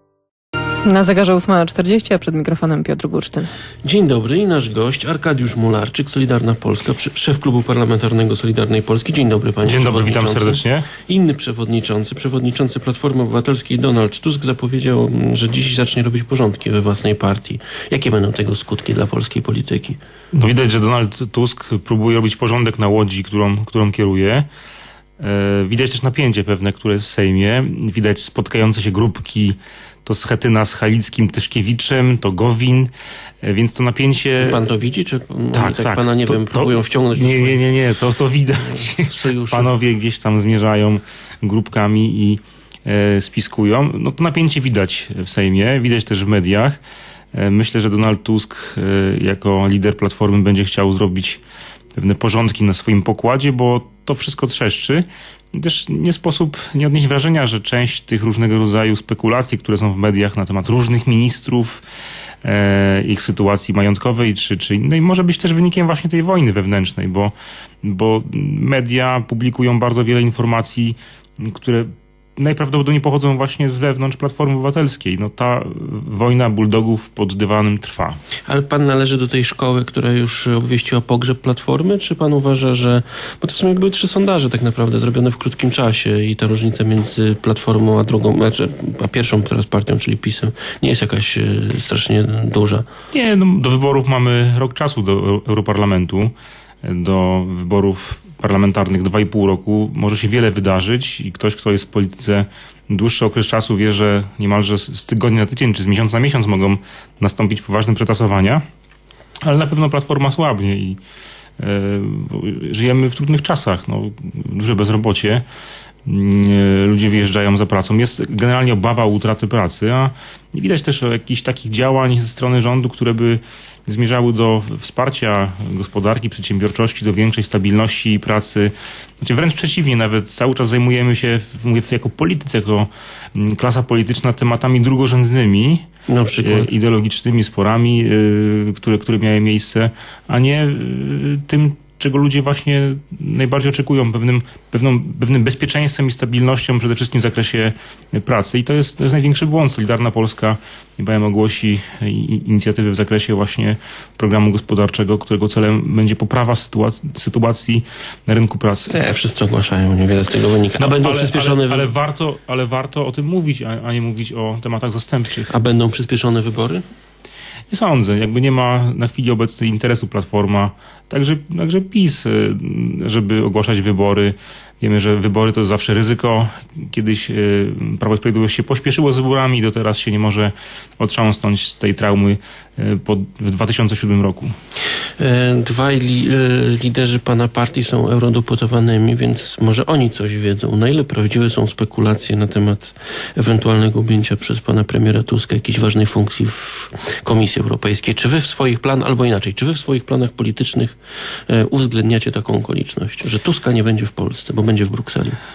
Na zegarze 8.40, a przed mikrofonem Piotr Gursztyn. Dzień dobry i nasz gość Arkadiusz Mularczyk, Solidarna Polska, szef klubu parlamentarnego Solidarnej Polski. Dzień dobry panie Dzień dobry, witam serdecznie. Inny przewodniczący, przewodniczący Platformy Obywatelskiej Donald Tusk zapowiedział, że dziś zacznie robić porządki we własnej partii. Jakie będą tego skutki dla polskiej polityki? No widać, że Donald Tusk próbuje robić porządek na łodzi, którą, którą kieruje. E, widać też napięcie pewne, które jest w Sejmie. Widać spotkające się grupki to Schetyna z Halickim, Tyszkiewiczem, to Gowin, e, więc to napięcie... Pan to widzi, czy tak, tak, tak pana, nie to, wiem, próbują wciągnąć? Nie, nie, nie, nie, to, to widać. Sojuszy. Panowie gdzieś tam zmierzają grupkami i e, spiskują. No to napięcie widać w Sejmie, widać też w mediach. E, myślę, że Donald Tusk e, jako lider Platformy będzie chciał zrobić pewne porządki na swoim pokładzie, bo to wszystko trzeszczy. I też nie sposób nie odnieść wrażenia, że część tych różnego rodzaju spekulacji, które są w mediach na temat różnych ministrów, e, ich sytuacji majątkowej czy, czy innej, może być też wynikiem właśnie tej wojny wewnętrznej, bo, bo media publikują bardzo wiele informacji, które najprawdopodobniej pochodzą właśnie z wewnątrz Platformy Obywatelskiej. No ta wojna bulldogów pod dywanem trwa. Ale pan należy do tej szkoły, która już obwieściła pogrzeb Platformy, czy pan uważa, że... Bo to w sumie były trzy sondaże tak naprawdę zrobione w krótkim czasie i ta różnica między Platformą a drugą, znaczy, a pierwszą teraz partią, czyli PiSem, nie jest jakaś e, strasznie duża. Nie, no, do wyborów mamy rok czasu do Europarlamentu do wyborów parlamentarnych 2,5 roku może się wiele wydarzyć i ktoś, kto jest w polityce dłuższy okres czasu wie, że niemalże z tygodnia na tydzień czy z miesiąca na miesiąc mogą nastąpić poważne przetasowania, ale na pewno Platforma słabnie i e, żyjemy w trudnych czasach, no, duże bezrobocie, ludzie wyjeżdżają za pracą. Jest generalnie obawa o utratę pracy, a nie widać też jakichś takich działań ze strony rządu, które by zmierzały do wsparcia gospodarki, przedsiębiorczości, do większej stabilności i pracy. Znaczy wręcz przeciwnie, nawet cały czas zajmujemy się, mówię jako politycy, jako mm, klasa polityczna tematami drugorzędnymi, na przykład. E, ideologicznymi sporami, e, które, które miały miejsce, a nie e, tym, czego ludzie właśnie najbardziej oczekują, pewnym, pewną, pewnym bezpieczeństwem i stabilnością przede wszystkim w zakresie pracy. I to jest, to jest największy błąd. Solidarna Polska niebawem ogłosi inicjatywy w zakresie właśnie programu gospodarczego, którego celem będzie poprawa sytuacji, sytuacji na rynku pracy. Nie, wszyscy ogłaszają, niewiele z tego wynika. No, będą ale, przyspieszone... Ale, ale, warto, ale warto o tym mówić, a, a nie mówić o tematach zastępczych. A będą przyspieszone wybory? Nie sądzę. Jakby nie ma na chwili obecnej interesu Platforma, także, także PiS, y, żeby ogłaszać wybory. Wiemy, że wybory to zawsze ryzyko. Kiedyś y, Prawo i Sprawiedliwość się pośpieszyło z wyborami i do teraz się nie może otrząsnąć z tej traumy y, w 2007 roku. E, dwaj li, e, liderzy pana partii są eurodeputowanymi, więc może oni coś wiedzą. Na ile prawdziwe są spekulacje na temat ewentualnego objęcia przez pana premiera Tuska jakiejś ważnej funkcji w Komisji Europejskiej? Czy wy w swoich planach, albo inaczej, czy wy w swoich planach politycznych e, uwzględniacie taką okoliczność, że Tuska nie będzie w Polsce, bo będzie w Brukseli?